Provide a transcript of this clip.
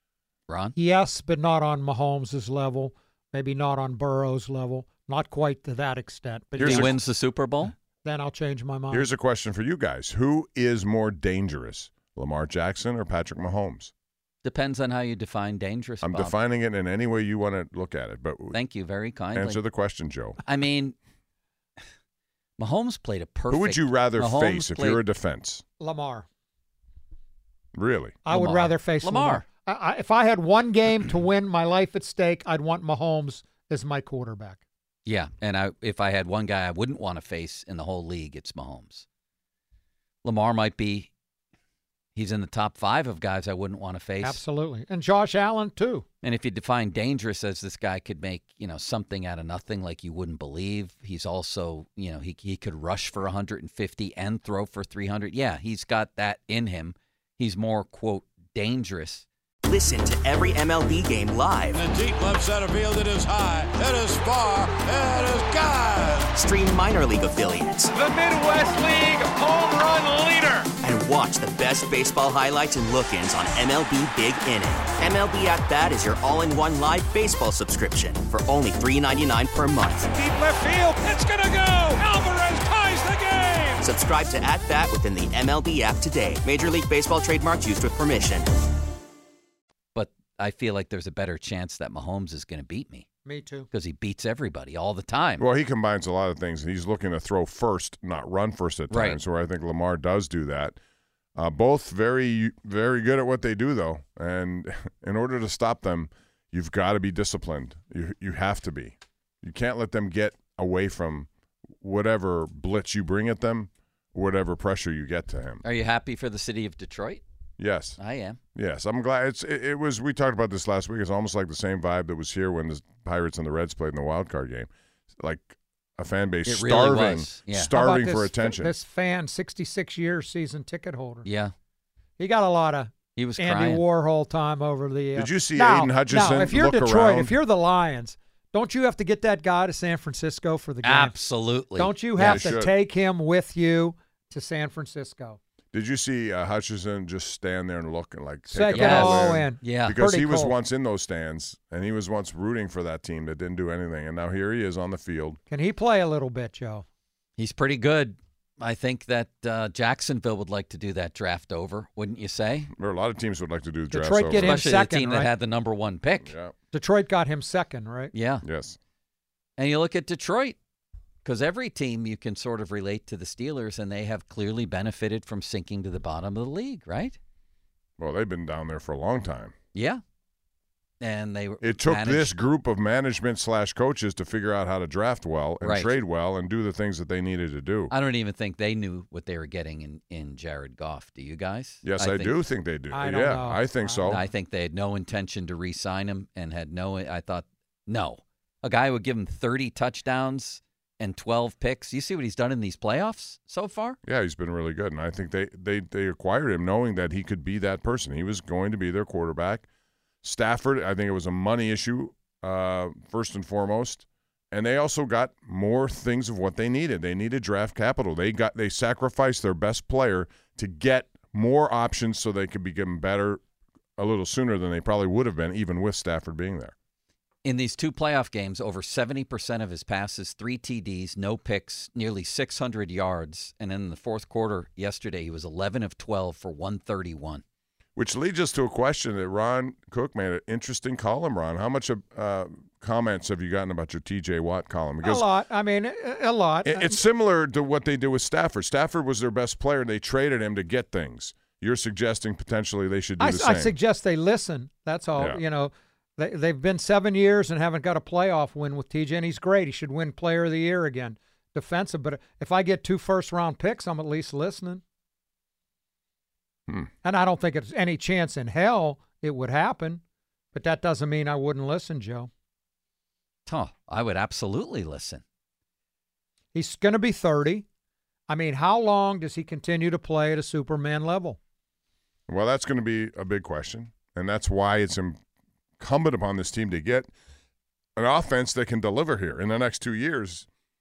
Ron? yes, but not on Mahomes' level. Maybe not on Burrow's level. Not quite to that extent. But Here's he yes, a- wins the Super Bowl? then I'll change my mind. Here's a question for you guys: Who is more dangerous, Lamar Jackson or Patrick Mahomes? Depends on how you define dangerous. I'm Bob. defining it in any way you want to look at it, but Thank you very kindly. answer the question, Joe. I mean, Mahomes played a perfect. Who would you rather Mahomes face if played- you're a defense? Lamar. Really? I would Lamar. rather face Lamar. Lamar. I, I, if I had one game to win my life at stake, I'd want Mahomes as my quarterback. Yeah, and I, if I had one guy I wouldn't want to face in the whole league, it's Mahomes. Lamar might be. He's in the top five of guys I wouldn't want to face. Absolutely. And Josh Allen, too. And if you define dangerous as this guy could make, you know, something out of nothing like you wouldn't believe, he's also, you know, he, he could rush for 150 and throw for 300. Yeah, he's got that in him. He's more, quote, dangerous. Listen to every MLB game live. In the deep left center field, it is high, it is far, it is God. Stream minor league affiliates The Midwest League home run leader. and watch the best baseball highlights and look ins on MLB Big Inning. MLB At Bat is your all in one live baseball subscription for only $3.99 per month. Deep left field, it's gonna go. Alvarez ties the game. Subscribe to At Bat within the MLB app today. Major League Baseball trademarks used with permission. But I feel like there's a better chance that Mahomes is going to beat me Me, too. because he beats everybody all the time. Well, he combines a lot of things, and he's looking to throw first, not run first at Right. times. Where I think Lamar does do that. Uh, both very, very good at what they do, though. And in order to stop them, you've got to be disciplined. You you have to be. You can't let them get away from whatever blitz you bring at them, whatever pressure you get to him. Are you happy for the city of Detroit? Yes. I am. Yes, I'm glad it's it, it was. We talked about this last week. It's almost like the same vibe that was here when the Pirates and the Reds played in the wild card game, like a fan base It really starving, was, yeah. How about starving How about for this- attention. This fan, 66 year season ticket holder. Yeah. He got a lot of He was Andy crying. Warhol time over the. Uh, Did you see now, Aiden Hutchinson Now, if you're look Detroit, around? if you're the Lions, don't you have to get that guy to San Francisco for the game? Absolutely. Don't you Yeah, have they to should. take him with you to San Francisco? Did you see uh, Hutchinson just stand there and look and like take Take it it all all in. Yeah. Because Pretty he was cool. once in those stands and he was once rooting for that team that didn't do anything, and now here he is on the field. Can he play a little bit, Joe? He's pretty good. I think that uh, Jacksonville would like to do that draft over, wouldn't you say? There are a lot of teams would like to do drafts Detroit over. get him Especially second, the team right? that had the number one pick. Yeah. Detroit got him second, right? Yeah. Yes. And you look at Detroit, because every team you can sort of relate to the Steelers, and they have clearly benefited from sinking to the bottom of the league, right? Well, they've been down there for a long time. Yeah. And they were- It took managed- this group of management slash coaches to figure out how to draft well and Right. trade well and do the things that they needed to do. I don't even think they knew what they were getting in, in Jared Goff. Do you guys? yes, I, think- do think they do. I yeah, don't know. I think so. I think they had no intention to re-sign him and had no. I thought no, a guy who would give him thirty touchdowns and twelve picks. You see what he's done in these playoffs so far. yeah, he's been really good, and I think they, they they acquired him knowing that he could be that person. He was going to be their quarterback. Stafford, I think it was a money issue uh, first and foremost, and they also got more things of what they needed. They needed draft capital. They got they sacrificed their best player to get more options so they could be given better a little sooner than they probably would have been, even with Stafford being there. In these two playoff games, over seventy percent of his passes, three TDs, no picks, nearly six hundred yards, and then in the fourth quarter yesterday, he was eleven of twelve for one thirty-one. Which leads us to a question that Ron Cook made an interesting column. Ron, how much of, uh, comments have you gotten about your T.J. Watt column? A lot. I mean, a, a lot. it- it's similar to what they did with Stafford. Stafford was their best player, and they traded him to get things. You're suggesting potentially they should do I, the I same. suggest they listen. That's all. Yeah. You know, they, they've been seven years and haven't got a playoff win with TJ, and he's great. He should win Player of the Year again, defensive. But if I get two first round picks, I'm at least listening. Hmm. And I don't think it's any chance in hell it would happen. But that doesn't mean I wouldn't listen, Joe. Huh, I would absolutely listen. He's going to be 30. I mean, how long does he continue to play at a Superman level? Well, that's going to be a big question, and that's why it's incumbent upon this team to get an offense that can deliver here in the next two years,